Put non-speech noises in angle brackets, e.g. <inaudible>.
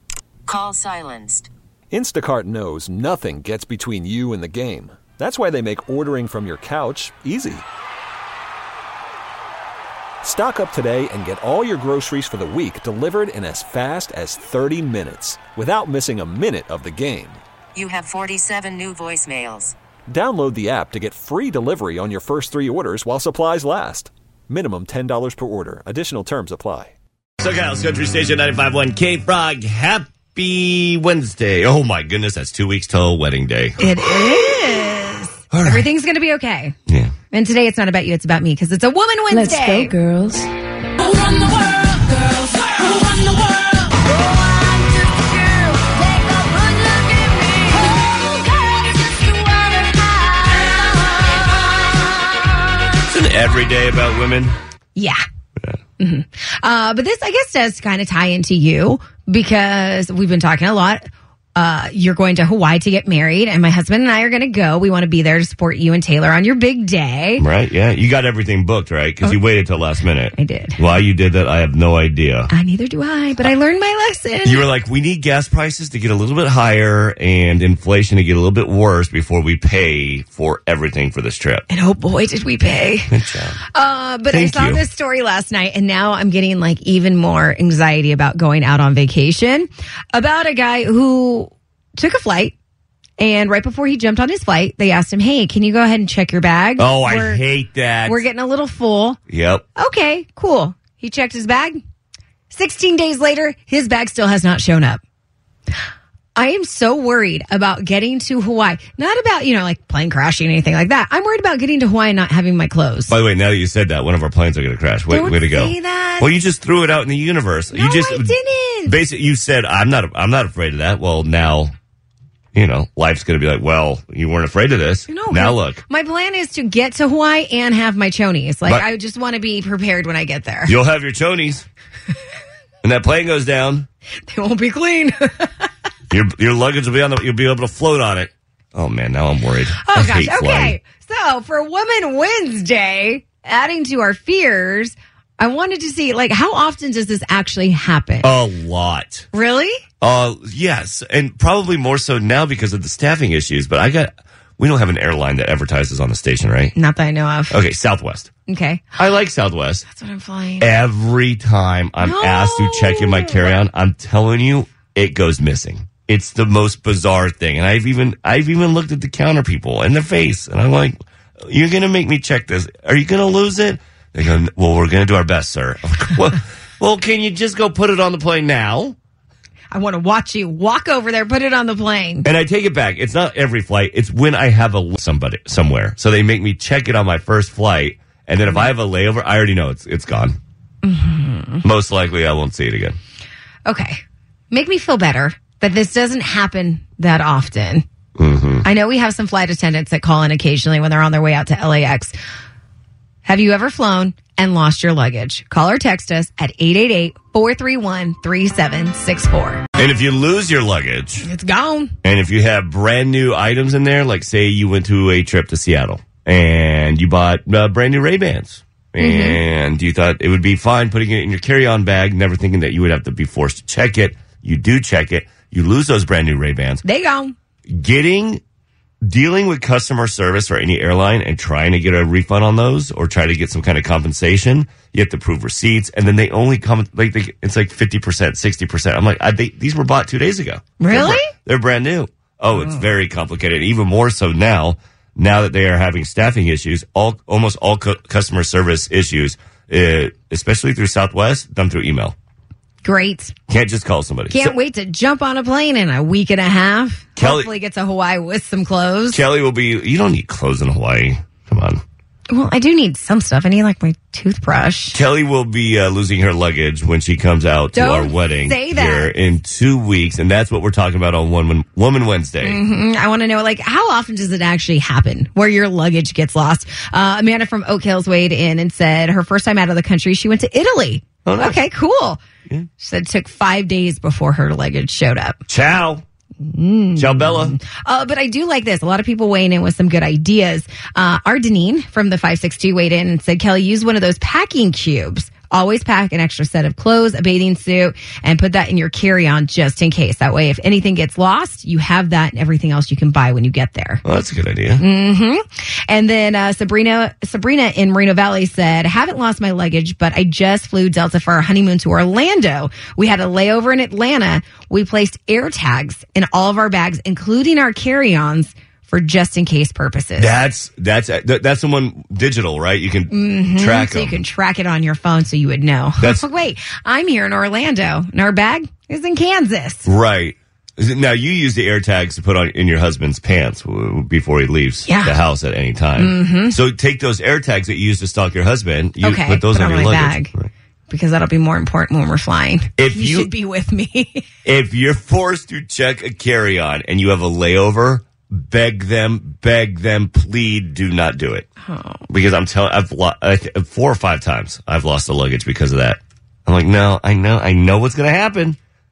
Call silenced. Instacart knows nothing gets between you and the game. That's why they make ordering from your couch easy. Stock up today and get all your groceries for the week delivered in as fast as 30 minutes without missing a minute of the game. You have 47 new voicemails. Download the app to get free delivery on your first three orders while supplies last. Minimum $10 per order. Additional terms apply. So, Kyle's Country Station 951 K Frog, happy Wednesday. Oh, my goodness, that's two weeks till wedding day. It is. All right. Everything's going to be okay. Yeah. And today it's not about you, it's about me because it's a Woman Wednesday. girls. Who run the world, girls? Who run the world? Isn't every day about women? Yeah. Mhm. Uh, but this, I guess, does kind of tie into you because we've been talking a lot. Uh, you're going to Hawaii to get married, and my husband and I are going to go. We want to be there to support you and Taylor on your big day. Right? Yeah. You got everything booked, right? Because you waited till last minute. Oh. I did. Why you did that, I have no idea. I Uh, neither do I, but I learned my lesson. You were like, we need gas prices to get a little bit higher and inflation to get a little bit worse before we pay for everything for this trip. and oh boy, did we pay. Uh, but Thank I saw you. this story last night, and now I'm getting like even more anxiety about going out on vacation. About a guy who took a flight, and right before he jumped on his flight, they asked him, "Hey, can you go ahead and check your bag? Oh, I We're- hate that. We're getting a little full." Yep. Okay, cool. He checked his bag. 16 days later, his bag still has not shown up. I am so worried about getting to Hawaii. Not about, you know, like plane crashing or anything like that. I'm worried about getting to Hawaii and not having my clothes. By the way, now that you said that, one of our planes are going to crash. Way, Don't way to go. say that. Well, you just threw it out in the universe. No, you just I didn't. Basically, you said I'm not. I'm not afraid of that. Well, now, you know, life's going to be like, well, you weren't afraid of this. No, Now my- look, My plan is to get to Hawaii and have my chonies. Like But- I just want to be prepared when I get there. you'll have your chonies, and that plane goes down. <laughs> They won't be clean. <laughs> oh Your your luggage will be on the. You'll be able to float on it. Oh man, now I'm worried. I gosh. hate flying. Okay. So for Woman Wednesday, adding to our fears, I wanted to see like how often does this actually happen? A lot. Really? Uh, yes, and probably more so now because of the staffing issues. But I got. We don't have an airline that advertises on the station, right? Not that I know of. Okay, Southwest. Okay. I like Southwest. That's what I'm flying. Eh. Every time I'm No. asked to check in my carry-on, I'm telling you, it goes missing. It's the most bizarre thing. And I've even I've even looked at the counter people in their face and I'm like, You're gonna make me check this. Are you gonna lose it? They go, Well, we're gonna do our best, sir. <laughs> I'm like, well, well, can you just go put it on the plane now? I want to watch you walk over there, put it on the plane. And I take it back. It's not every flight. It's when I have a l- somebody somewhere. So they make me check it on my first flight, and then if I have a layover, I already know it's it's gone. Most likely, I won't see it again. Okay. Make me feel better that this doesn't happen that often. I know we have some flight attendants that call in occasionally when they're on their way out to LAX. Have you ever flown and lost your luggage? Call or text us at 888 431 3764. And if you lose your luggage, It's gone. and if you have brand new items in there, like say you went to a trip to Seattle and you bought uh, brand new Ray Bans. And you thought it would be fine putting it in your carry on bag, never thinking that you would have to be forced to check it. You do check it. You lose those brand new Ray Bans. They gone. getting dealing with customer service for any airline and trying to get a refund on those or try to get some kind of compensation you have to prove receipts and then they only come like they, it's like 50% 60% i'm like I, they, these were bought two days ago they're, Really? bra- they're brand new oh it's very complicated even more so now now that they are having staffing issues all almost all cu- customer service issues uh, especially through southwest done through email Great. can't just call somebody Can't So- wait to jump on a plane in a week and a half. Kelly- Hopefully get to Hawaii with some clothes. kelly will be you don't need clothes in hawaii come on well, I do need some stuff. I need like my toothbrush. Kelly will be uh, losing her luggage when she comes out to Don't our wedding say that. here in two weeks, and that's what we're talking about on Woman, Woman Wednesday. Mm, I want to know, like, how often does it actually happen where your luggage gets lost? Uh, Amanda from Oak Hills weighed in and said her first time out of the country, she went to Italy. Oh, nice. Okay, cool. She said it took five days before her luggage showed up. Ciao, Mm. ciao, Bella. Uh, but I do like this. A lot of people weighing in with some good ideas. Uh, our Deneen from the 562 weighed in and said, Kelly, use one of those packing cubes. Always pack an extra set of clothes, a bathing suit, and put that in your carry on just in case. That way, if anything gets lost, you have that and everything else you can buy when you get there. Well, that's a good idea. And then uh, Sabrina, Sabrina in Moreno Valley said, "Haven't lost my luggage, but I just flew Delta for our honeymoon to Orlando. We had a layover in Atlanta. We placed air tags in all of our bags, including our carry-ons, for just in case purposes. That's that's uh, th- that's someone digital, right? You can track Mm-hmm. so you them. can track it on your phone, so you would know. <laughs> That's- wait, I'm here in Orlando, and our bag is in Kansas. right. Is it- Now you use the air tags to put on in your husband's pants w- before he leaves Yeah. Mm-hmm. the house at any time. So take those air tags that you use to stalk your husband. You okay, put those on your my luggage. bag Right. because that'll be more important when we're flying. If you- should be with me." <laughs> If you're forced to check a carry-on and you have a layover, beg them, beg them, plead, do not do it. Because I'm telling, I've lo- I th- four or five times I've lost the luggage because of that. I'm like, no, I know, I know what's going to happen.